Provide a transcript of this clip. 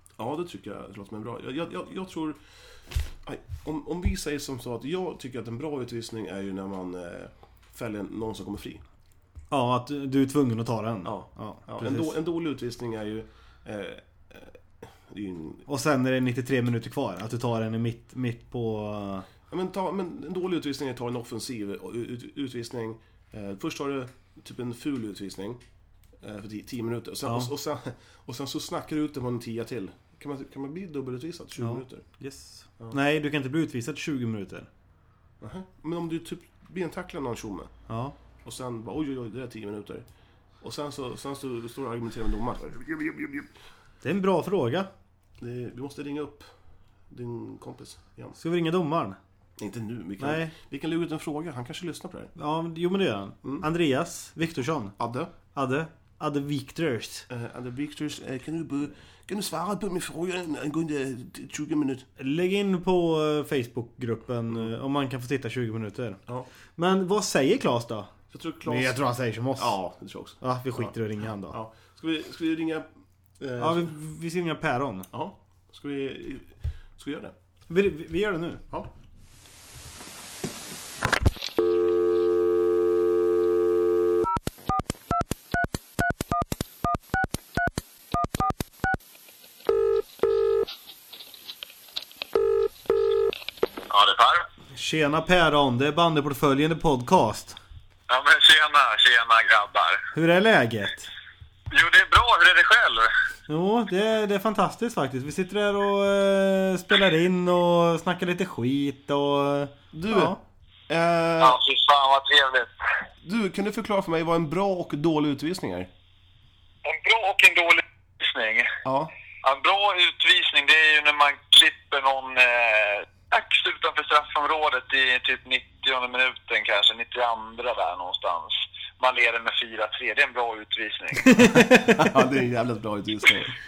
Ja, det tycker jag låter mig bra. Jag, jag, jag, jag tror... Aj, Om, om vi säger som så att jag tycker att en bra utvisning är ju när man eh, fäller någon som kommer fri. Ja, att du du är tvungen att ta den. Ja. ja, en, precis. då, en dålig utvisning är ju... Eh, eh, det är ju en, Och sen är det 93 minuter kvar. Att du tar den i mitt, mitt på... eh, ja, men, ta, men en dålig utvisning är att ta en offensiv ut, utvisning. Eh, först tar du typ en ful utvisning eh, för 10 minuter och sen, Ja. och, och, sen, och sen så snackar du ut den på en tia till. Kan man, kan man bli dubbelutvisad 20 Ja. minuter? Yes. Nej, du kan inte bli utvisad 20 minuter. Nähä. Men om du typ bentacklar någon tjomme? Ja. Och sen bara oj, oj, oj, det är tio minuter. Och sen så, sen så står du och argumenterar med domaren. Det är en bra fråga. Det, vi måste ringa upp din kompis igen. Ska vi ringa domaren? Inte nu, vi kan, Nej. vi kan lura ut en fråga. Han kanske lyssnar på det här. Ja, men- jo men det gör han. Mm. Andreas Viktorsson. Adde, Adde. Adde Viktors. eh, Adde Victors, eh, kan, du, be- kan du svara på min fråga angående 20 minuter? Lägg in på eh, Facebookgruppen Mm. eh, om man kan få titta 20 minuter. Ja. Men vad säger Claes då? Jag tror Claes... Men jag tror han säger som oss. Ja, det tror jag också. Ja, vi skiter i att ringa han då. Ja. Ska, vi, ska vi ringa... Eh, Ja, vi, vi ser inga päron. ja. Ska vi... Ska vi göra det? Vi, vi vi gör det nu. Ja. Ja, det är Per. Tjena päron, det är Bandyportföljen i podcast. Ja, men tjena, tjena grabbar. Hur är läget? Jo, det är bra. Hur är det själv? Jo, det är, det är fantastiskt faktiskt. Vi sitter här och eh, spelar in och snackar lite skit och... Du, Ja. eh, Ja, fy fan vad trevligt. du, kan du förklara för mig vad en bra och dålig utvisning är? En bra och en dålig utvisning. Ja. Ja, En bra utvisning, det är ju när man klipper någon eh, ax utanför straffområdet i typ 90 minuten kanske, 92 där någonstans. Man leder med 4-3. Det är en bra utvisning. Ja, det är en jävligt bra utvisning.